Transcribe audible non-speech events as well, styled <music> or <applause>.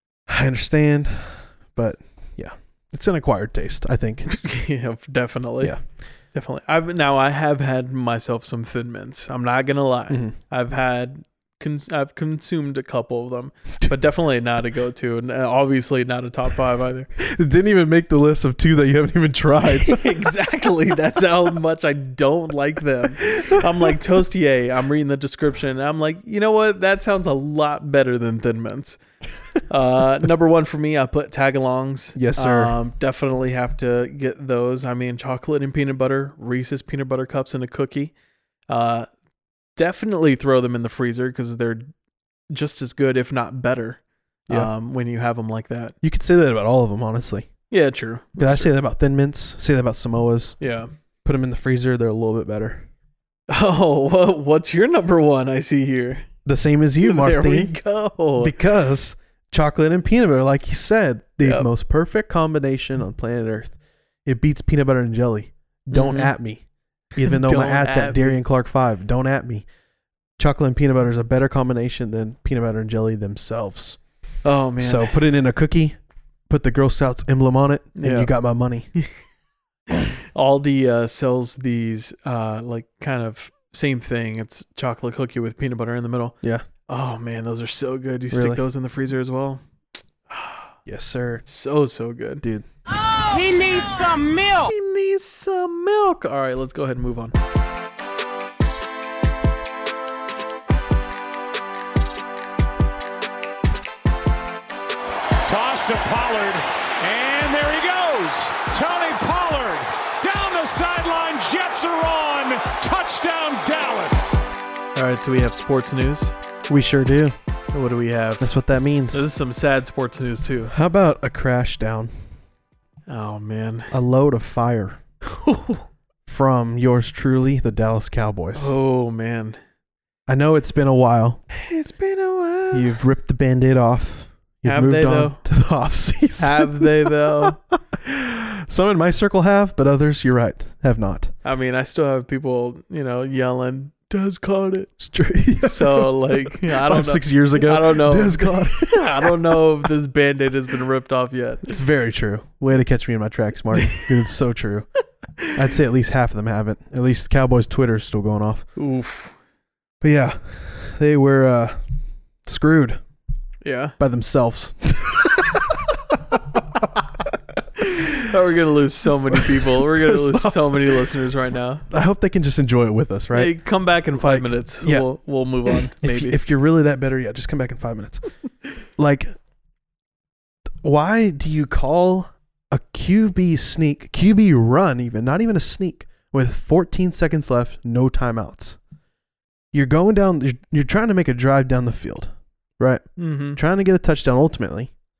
I understand, but yeah, it's an acquired taste, I <laughs> think. yeah, definitely. Yeah. Definitely. I've now I have had myself some thin mints. I'm not gonna lie. Mhm. I've had cons- I've consumed a couple of them, but definitely not a go to, and uh, obviously not a top five either. It didn't even make the list of two that you haven't even <laughs> tried. <laughs> exactly. That's how much I don't like them. I'm like Toastier. I'm reading the description. And I'm like, you know what? That sounds a lot better than <laughs> Thin Mints. Uh, number one for me, I put Tagalongs. Yes, sir. Um, definitely have to get those. I mean, chocolate and peanut butter, Reese's peanut butter cups, and a cookie. Uh, definitely throw them in the freezer because they're just as good, if not better. Yeah. Um, when you have them like that. you could say that about all of them, honestly. Yeah, true. Could I That's say true. that about Thin Mints? Say that about Samoas? Yeah. Put them in the freezer; they're a little bit better. <laughs> Oh, wha- what's your number one? I see here. The same as you, Martin. <laughs> There we go. because chocolate and peanut butter, like you said, the Yep. most perfect combination on planet Earth. It beats peanut butter and jelly. Don't Mhm. at me, even though my Don't at's at at Darian Clark Five. Don't at me. Chocolate and peanut butter is a better combination than peanut butter and jelly themselves. Oh man. So put it in a cookie, put the Girl Scouts emblem on it, and Yeah. you got my <laughs> money. Aldi uh, sells these uh, like kind of same thing. It's chocolate cookie with peanut butter in the middle. Yeah. Oh man, those are so good. You Really? stick those in the freezer as well. Yes, sir. So so good. Dude. He needs some milk. He needs some milk. All right, let's go ahead and move on. Toss to Pollard, and there he goes. Tony Pollard down the sideline. Jets are on. Touchdown, Dallas. All right, so we have sports news. We sure do. What do we have? That's what that means. This is some sad sports news too. How about a crash down? <laughs> Oh man. A load of fire from yours truly, the Dallas Cowboys. oh man. I know it's been a while. It's been a while. You've ripped the band-aid off. You've Have moved they, on though? to the <laughs> off season. have they though? <laughs> Some in my circle have, but others, you're right, have not. I mean, I still have people, you know, yelling, Des caught it. It's <laughs> true. So, <laughs> like, I don't Five, know. six years ago. I don't know. Dez <laughs> got it. I <laughs> don't know if this band aid has been ripped off yet. <laughs> It's very true. Way to catch me in my tracks, Marty. Dude, it's so true. I'd say at least half of them haven't. At least Cowboys Twitter's still going off. Oof. But yeah, they were uh, screwed Yeah. by <laughs> themselves. <laughs> Oh, we're gonna lose so <laughs> many people. We're gonna lose so many listeners right now. I hope they can just enjoy it with us, right? Hey, come back in five Like, minutes. yeah. We'll we'll move on. <laughs> if, Maybe. you, if you're really that better, yeah, just come back in five minutes. like, why do you call a QB sneak, QB run, even not even a sneak, with 14 seconds left, no timeouts? You're going down. You're, you're trying to make a drive down the field, right? mm-hmm. Trying to get a touchdown ultimately,